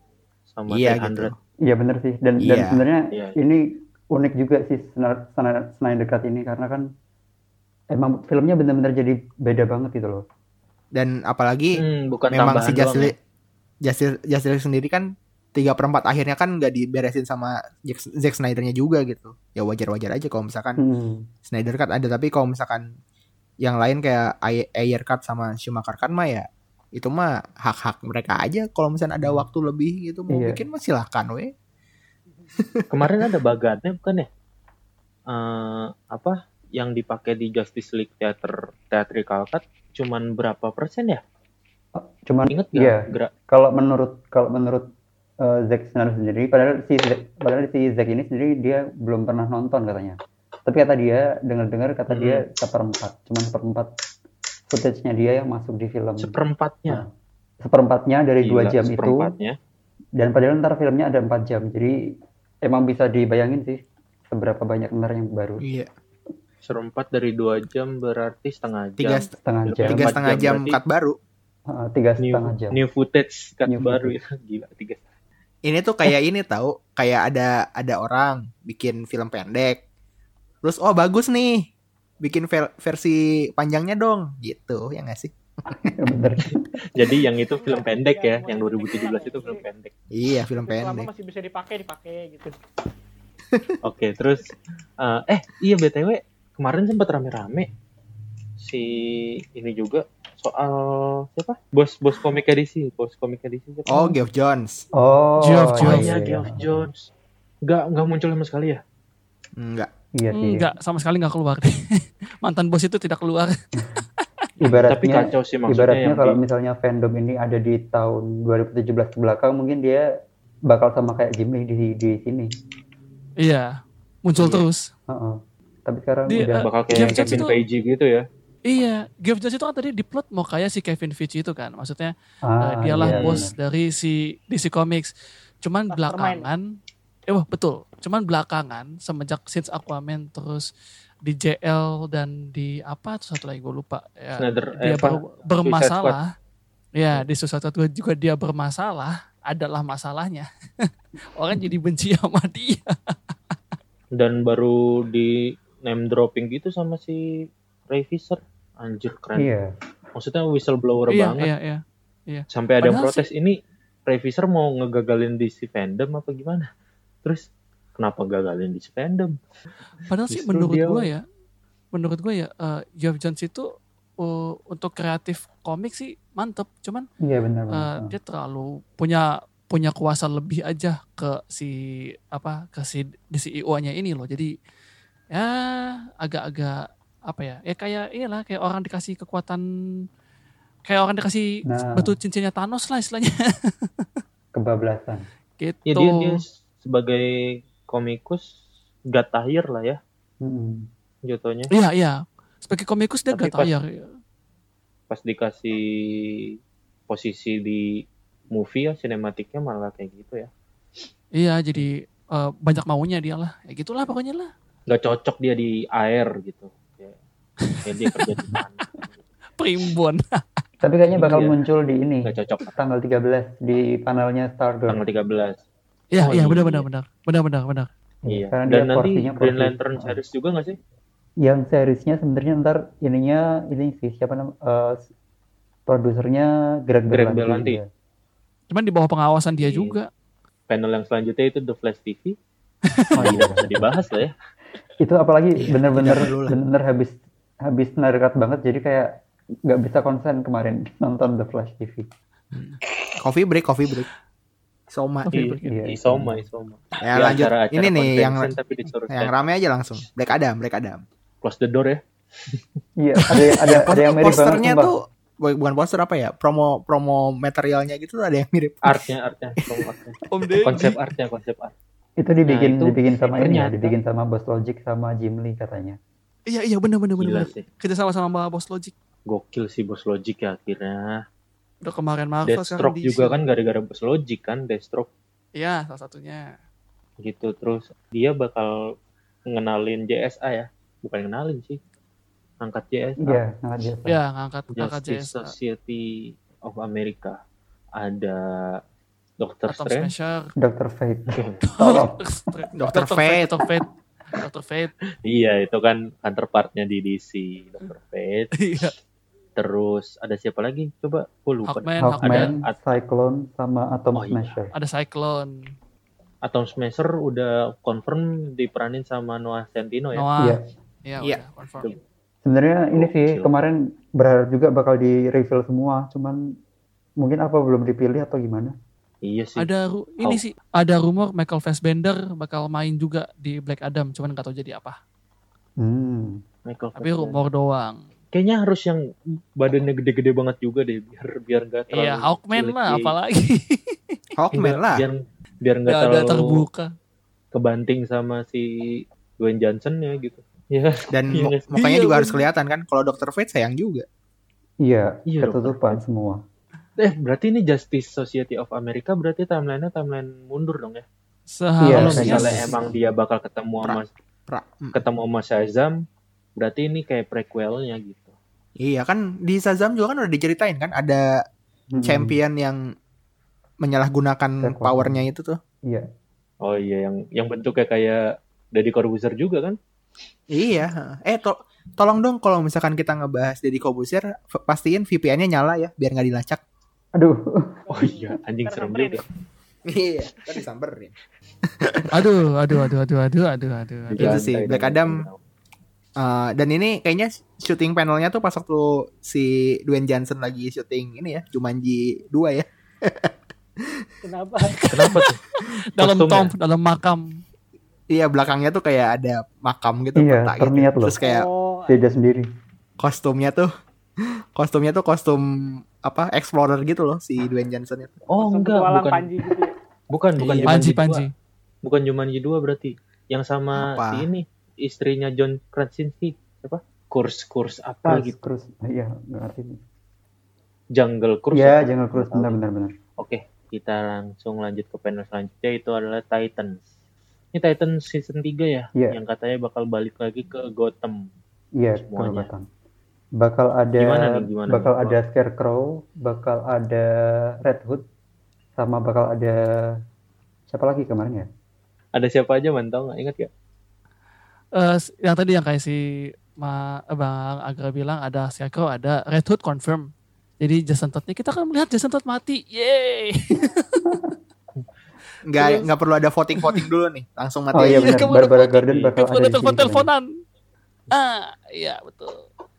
Sama Iya 300. gitu. Iya bener sih. Dan dan Iya. sebenarnya Iya. ini unik juga sih Snyder Cut ini karena kan emang filmnya benar-benar jadi beda banget gitu loh. Dan apalagi Hmm, bukan memang tambahan si Justice ya. League sendiri kan tiga perempat akhirnya kan nggak diberesin sama Zack, Zack Snydernya juga gitu. Ya wajar-wajar aja kalau misalkan Hmm. Snyder Cut ada tapi kalau misalkan yang lain kayak Ay- Ayer Cut sama Schumacher Cut mah ya itu mah hak-hak mereka aja kalau misalnya ada waktu lebih gitu mau Iya. bikin mah silahkan we Kemarin ada bagannya bukan ya? Eh, apa yang dipakai di Justice League Theater Theatrical Cut cuman berapa persen ya? Cuman Ingat gak? Iya. Gerak kalau menurut kalau menurut uh, Zack Snyder sendiri padahal si Zack, padahal si Zack ini sendiri dia belum pernah nonton katanya tapi kata dia dengar-dengar kata Hmm. dia seperempat cuman seperempat footage-nya dia yang masuk di film seperempatnya. seperempatnya dari dua jam itu dan padahal ntar filmnya ada empat jam jadi emang bisa dibayangin sih seberapa banyak ntar yang baru. Iya. Seperempat dari dua jam berarti setengah jam. tiga setengah jam. tiga setengah jam jam cut baru. Uh, tiga new, setengah jam. new footage cut New baru ya. Gila, tiga ini tuh kayak ini tahu kayak ada ada orang bikin film pendek. Terus oh bagus nih bikin ver- versi panjangnya dong. Gitu ya nggak sih bener Jadi yang itu film pendek ya, yang 2017 itu film pendek. iya film pendek masih bisa dipakai dipakai gitu. Oke, terus eh, eh iya BTW kemarin sempat rame-rame si ini juga soal siapa? Bos bos komik edisi, bos komik edisi siapa? oh? Geoff Jones oh Geoff Oh Jones. iya, Geoff Jones. Nggak nggak muncul sama sekali ya? enggak iya sih Enggak, sama sekali nggak keluar. Mantan bos itu tidak keluar. ibaratnya Tapi kacau sih maksudnya ibaratnya yang kalau di- misalnya fandom ini ada di tahun 2017 ke belakang mungkin dia bakal sama kayak Ghibli di di sini. iya, muncul Iya. terus. Heeh. Tapi sekarang Dia, udah eh, bakal kayak Kevin itu- Feige gitu ya. Iya, Geoff Jones itu kan tadi diplot mau kayak si Kevin Feige itu kan. Maksudnya ah, eh, dialah iya, bos dari si DC Comics. Cuman Mastermind. belakangan, eh wah betul. Cuman belakangan semenjak since Aquaman terus di JL dan di apa tuh satu lagi gue lupa. Ya, Snyder dia eh, apa? ber- bermasalah. Ya di sesuatu juga, juga dia bermasalah adalah masalahnya. Orang jadi benci sama dia. Dan baru di name dropping gitu sama si Ray Fisher. Anjir keren. Iya. Maksudnya whistleblower iya, banget. iya, iya. Sampai ada yang Padahal protes ini Ray Fisher mau ngegagalin DC fandom apa gimana? Terus kenapa gagalin DC fandom? Padahal sih menurut dia- gue ya, menurut gue ya, eh, Geoff Jones itu eh, untuk kreatif komik sih mantep. Cuman Iya benar eh, benar. dia terlalu punya punya kuasa lebih aja ke si apa ke si di CEO-nya ini loh. Jadi ya agak-agak apa ya? Ya kayak inilah kayak orang dikasih kekuatan kayak orang dikasih Nah. batu cincinnya Thanos lah istilahnya Kebablasan. gitu. Ya dia dia sebagai komikus God tier lah ya Mm-mm. jatuhnya. Iya iya. Sebagai komikus dia Tapi gak pas-. Pas dikasih posisi di movie ya sinematiknya malah kayak gitu ya. Iya jadi eh, banyak maunya dia lah. Ya gitulah pokoknya lah. Nggak cocok dia di air gitu. Ya, ya dia kerja di mana? Primbon. Tapi kayaknya bakal Iya. muncul di ini Nggak cocok tanggal 13 di panelnya Stargirl. tanggal 13. Iya Oh, iya iya. benar benar benar. Benar benar benar. Iya. Karena Dan dia nanti Green porsi- Lantern series juga nggak sih? Yang seriesnya sebenarnya ntar ininya ini sih siapa nama eh, produsernya Greg Greg Berlanti. Berlanti. ya. Cuman di bawah pengawasan dia Iya. juga. panel yang selanjutnya itu The Flash TV. Oh, iya. Tidak bisa dibahas lah ya. Itu apalagi Iya, bener-bener bener habis habis nerkat banget jadi kayak nggak bisa konsen kemarin nonton The Flash TV. Coffee break, coffee break. Soma. Iya. Iya. Isoma, Isoma. Ya Di lanjut. acara-acara Ini nih yang tapi yang rame aja langsung. Black Adam, Black Adam. close the door ya. Iya, ada ada ada yang mirip banget Posternya sumpah. tuh bu- bukan poster apa ya? Promo promo materialnya gitu tuh ada yang mirip. Artnya, artnya, promo artnya. Om konsep artnya, konsep art. Itu dibikin Nah, itu dibikin sama ini ya, dibikin sama Boss Logic sama Jim Lee katanya. Iya iya benar benar benar. Kita sama sama Bos Logic. Gokil sih Bos Logic ya akhirnya. Udah kemarin Marvel sekarang Deathstroke DC. juga kan gara-gara Bos Logic kan, Deathstroke Iya, salah satunya. gitu. Terus dia bakal ngenalin JSA ya. Bukan ngenalin sih. Angkat JSA. Iya, nah dia. Ya, ngangkat ngangkat JSA. Society of America. Ada Doctor Atom Strange. Dr. Fate. Dr. Fate. Dr. Fate. Dr. Fate. iya, itu kan counterpartnya di DC, Doctor Fate. Iya. Terus ada siapa lagi? Coba, gue lupa. Hawkman, Hawkman. Ada- Cyclone, sama Atom Oh, iya. Smasher. Ada Cyclone. Atom Smasher udah confirm diperanin sama Noah Centino ya. Noah. Iya. Iya, Iya. udah confirm. Sebenarnya ini sih kemarin berharap juga bakal di reveal semua, cuman mungkin apa belum dipilih atau gimana? Iya sih. Ada ru- ini Oh. sih, ada rumor Michael Fassbender bakal main juga di Black Adam, cuman nggak tahu jadi apa. Hmm. Michael Tapi rumor doang. Kayaknya harus yang badannya gede-gede banget juga deh biar biar nggak terlalu Iya, Hawkman lah, apalagi. Hawkman lah. Biar biar nggak terlalu terbuka. kebanting sama si Dwayne Johnson ya gitu. Ya, Dan Iya mukanya Iya, juga harus kelihatan kan. Kalau Dr. Fate sayang juga. Iya, Iya, ketutupan semua. eh berarti ini Justice Society of America berarti timelinenya timeline mundur dong ya. Seharusnya Kalau Iya, misalnya iya. emang dia bakal ketemu Pra- sama Pra- mm. ketemu sama Shazam, berarti ini kayak prequelnya gitu. Iya kan di Shazam juga kan udah diceritain kan ada Hmm. champion yang menyalahgunakan powernya itu tuh. Iya. Oh iya yang yang bentuknya kayak Deddy Corbuzier juga kan? Iya. Eh to- tolong dong kalau misalkan kita ngebahas Deddy Corbuzier, pastiin VPN-nya nyala ya biar nggak dilacak. Aduh. Oh iya, anjing serem juga. Iya, kan disamperin. Aduh, aduh, aduh, aduh, aduh, aduh, aduh. aduh. Itu sih, Black. Adam. Uh, dan ini kayaknya syuting panelnya tuh pas waktu si Dwayne Johnson lagi syuting ini ya, Jumanji 2 ya. Kenapa? Kenapa tuh? Dalam Kostumnya? tomb, dalam makam. Iya, belakangnya tuh kayak ada makam gitu Iya, peta gitu. loh. Terus kayak Oh, Beda sendiri. kostumnya tuh kostumnya tuh kostum apa explorer gitu loh si Dwayne Johnson itu. Oh langsung enggak, bukan Panji gitu ya. bukan bukan Iya. Panji, Jumanji Panji. 2. Bukan Jumanji 2 berarti. Yang sama Apa? si ini istrinya John Krasinski apa? Kurs-kurs apa Cruise, gitu. cruise. Iya, nggak ngerti. Jungle Cruise. Iya, apa? jangan cruise benar benar benar. Oke, kita langsung lanjut ke panel selanjutnya itu adalah Titans. Ini Titans season 3 ya, Iya. yang katanya bakal balik lagi ke Gotham. Iya, Semuanya. kelebatan. Bakal ada Gimana nih, gimana bakal nih? ada Scarecrow, bakal ada Red Hood, sama bakal ada siapa lagi kemarin ya? Ada siapa aja man tau nggak? Ingat gak? Eh, yang tadi yang kayak si Ma, eh, Bang Agra bilang ada Scarecrow, ada Red Hood confirm. Jadi Jason Todd nih kita akan melihat Jason Todd mati. Yeay. Nggak Terus- nggak perlu ada voting-voting dulu nih, langsung mati Oh iya benar, Barbara voting. Gordon bakal ada sini. telepon-teleponan. Ah, iya betul.